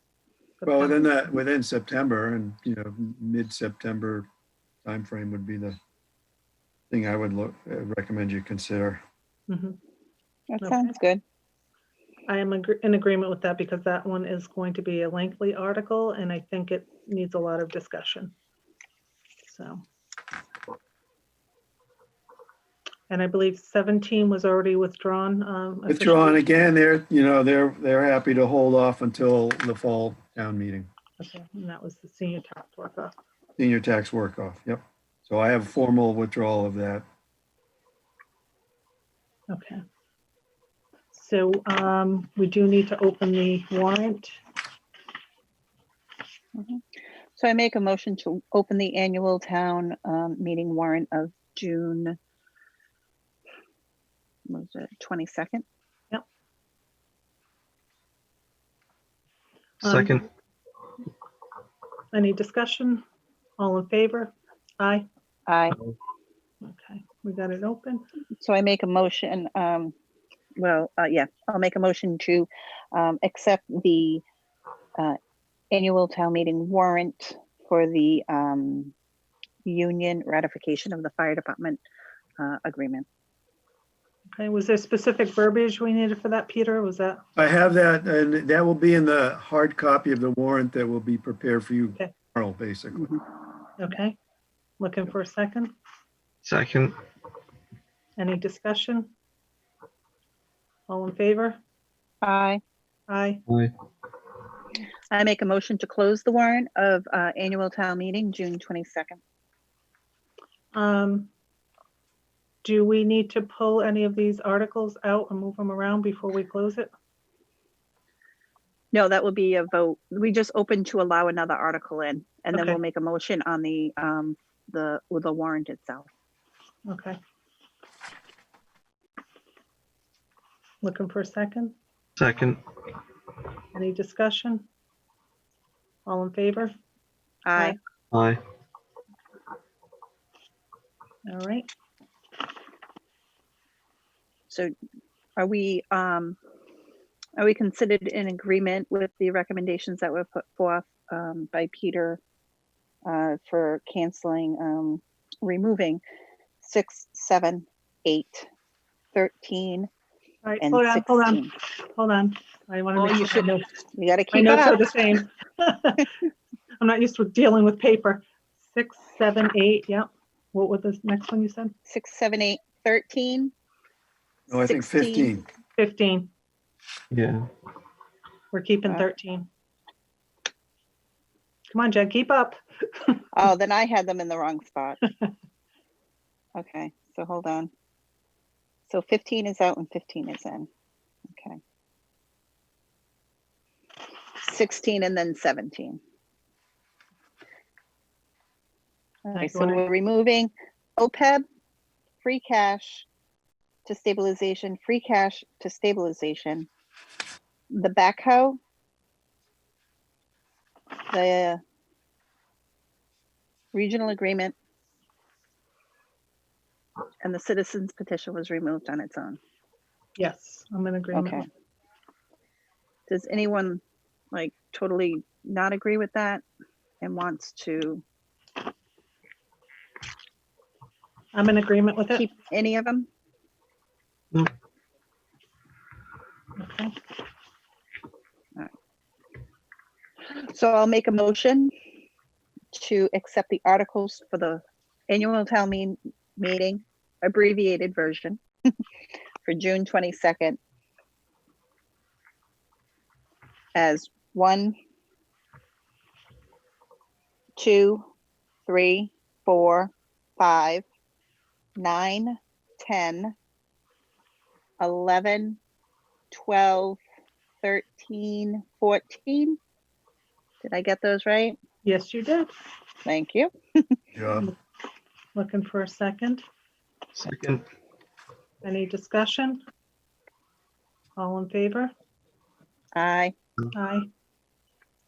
September. Well, within that, within September and, you know, mid-September timeframe would be the thing I would look, uh, recommend you consider. Mhm. That Okay. sounds good. I am agr- in agreement with that because that one is going to be a lengthy article and I think it needs a lot of discussion. So. And I believe 17 was already withdrawn. um, Withdrawn officially. again, they're, you know, they're, they're happy to hold off until the fall town meeting, Okay, And that was the senior tax worker. senior tax work off, yep. So I have formal withdrawal of that. Okay. So um, we do need to open the warrant. So I make a motion to open the annual town um, meeting warrant of June. what Was it twenty-second? Um, Second, Any discussion? All in favor? Aye. I, Okay, we got it open. so I make a motion, um, well, uh, yeah, I'll make a motion to um, accept the uh, annual town meeting warrant for the um, union ratification of the fire department uh, agreement. Okay, was there specific verbiage we needed for that, Peter? Was that, I have that, and that will be in the hard copy of the warrant that will be prepared for you Okay. tomorrow, basically. okay? Looking for a second? second, Any discussion? All in favor? Aye. Aye. aye, I make a motion to close the warrant of uh, annual town meeting, June twenty-second. Um, do we need to pull any of these articles out and move them around before we close it? No, that would be a vote. We just opened to allow another article in, and then Okay. we'll make a motion on the, um, the, with the warrant itself. Okay. Looking for a second? second, Any discussion? All in favor? Aye. aye, All right. So are we, um, are we considered in agreement with the recommendations that were put forth, um, by Peter uh, for canceling, um, removing six, seven, eight, thirteen, All right, and hold on, hold on, sixteen? hold on. I want to Oh, make you sure should my know. notes- You gotta my keep notes are up. the same. I'm not used to dealing with paper. Six, seven, eight, yep. What was the next one you said? Six, seven, eight, thirteen? No, I think 15. 15. yeah, We're keeping Uh, 13. Come on, Jen, keep up. Oh, then I had them in the wrong spot. Okay, so hold on. So fifteen is out and fifteen is in. Okay. Sixteen and then seventeen. Okay, Nice so one. we're removing OPEB, free cash to stabilization, free cash to stabilization. The backhoe. The regional agreement. And the citizens petition was removed on its own. Yes, I'm in Okay. agreement. Does anyone like totally not agree with that and wants to I'm in agreement with it. keep any of them? Okay. So I'll make a motion to accept the articles for the annual town mean, meeting, abbreviated version for June twenty-second as one, two, three, four, five, nine, ten, eleven, twelve, thirteen, fourteen. Did I get those right? Yes, you did. Thank you. Yeah. Looking for a second. second, Any discussion? All in favor? Aye. Aye.